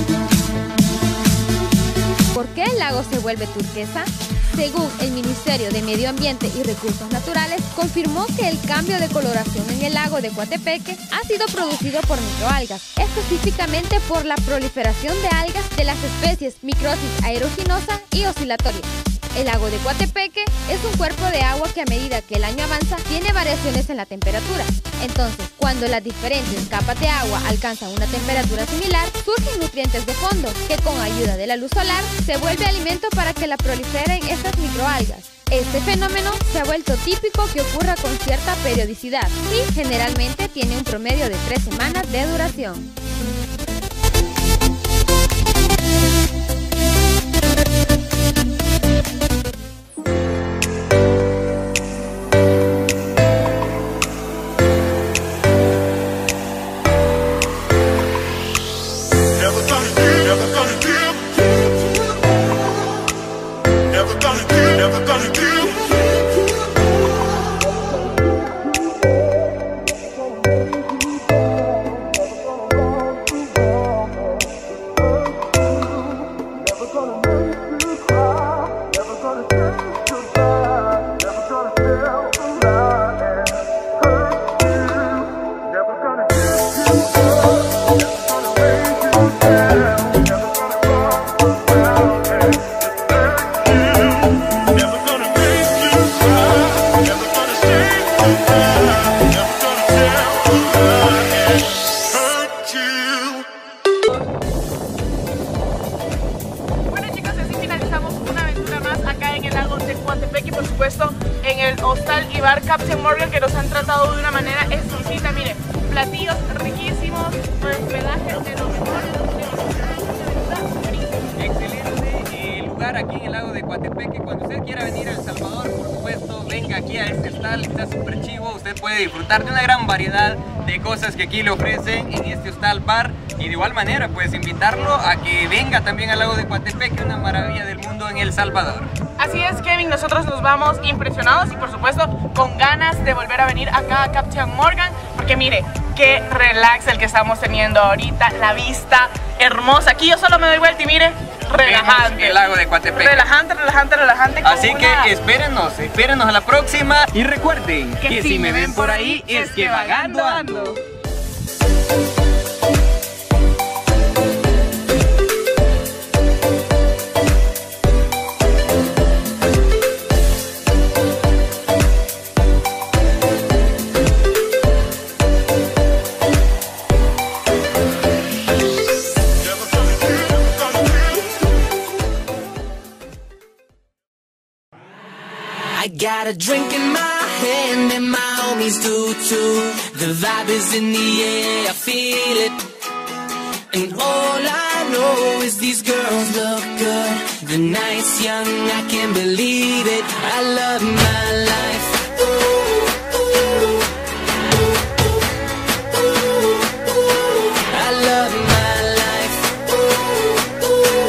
¿Por qué el lago se vuelve turquesa? Según el Ministerio de Medio Ambiente y Recursos Naturales, confirmó que el cambio de coloración en el lago de Coatepeque ha sido producido por microalgas, específicamente por la proliferación de algas de las especies Microsis aeruginosa y oscilatoria. El lago de Coatepeque es un cuerpo de agua que a medida que el año avanza tiene variaciones en la temperatura. Entonces, cuando las diferentes capas de agua alcanzan una temperatura similar, surgen nutrientes de fondo, que con ayuda de la luz solar se vuelve alimento para que la proliferen estas microalgas. Este fenómeno se ha vuelto típico que ocurra con cierta periodicidad y generalmente tiene un promedio de tres semanas de duración. Y bar Captain Morgan que nos han tratado de una manera exquisita. Miren, platillos riquísimos, hospedaje de lo mejor. Excelente el lugar aquí en el lago de Coatepeque. Cuando usted quiera venir a El Salvador, por supuesto, venga aquí a este hostal, está súper chivo. Usted puede disfrutar de una gran variedad de cosas que aquí le ofrecen en este hostal bar. Y de igual manera, pues invitarlo a que venga también al lago de Coatepeque, una maravilla del mundo en El Salvador. Así es, Kevin, nosotros nos vamos impresionados y por supuesto con ganas de volver a venir acá a Captain Morgan, porque mire, qué relax el que estamos teniendo ahorita, la vista hermosa. Aquí yo solo me doy vuelta y mire, relajante. El lago de Coatepeque. Relajante, relajante, relajante. Así una- que espérenos, espérenos a la próxima y recuerden que, si me ven por ahí es que vagando ando. Got a drink in my hand and my homies do too. The vibe is in the air, I feel it. And all I know is these girls look good. The night's young, I can't believe it. I love my life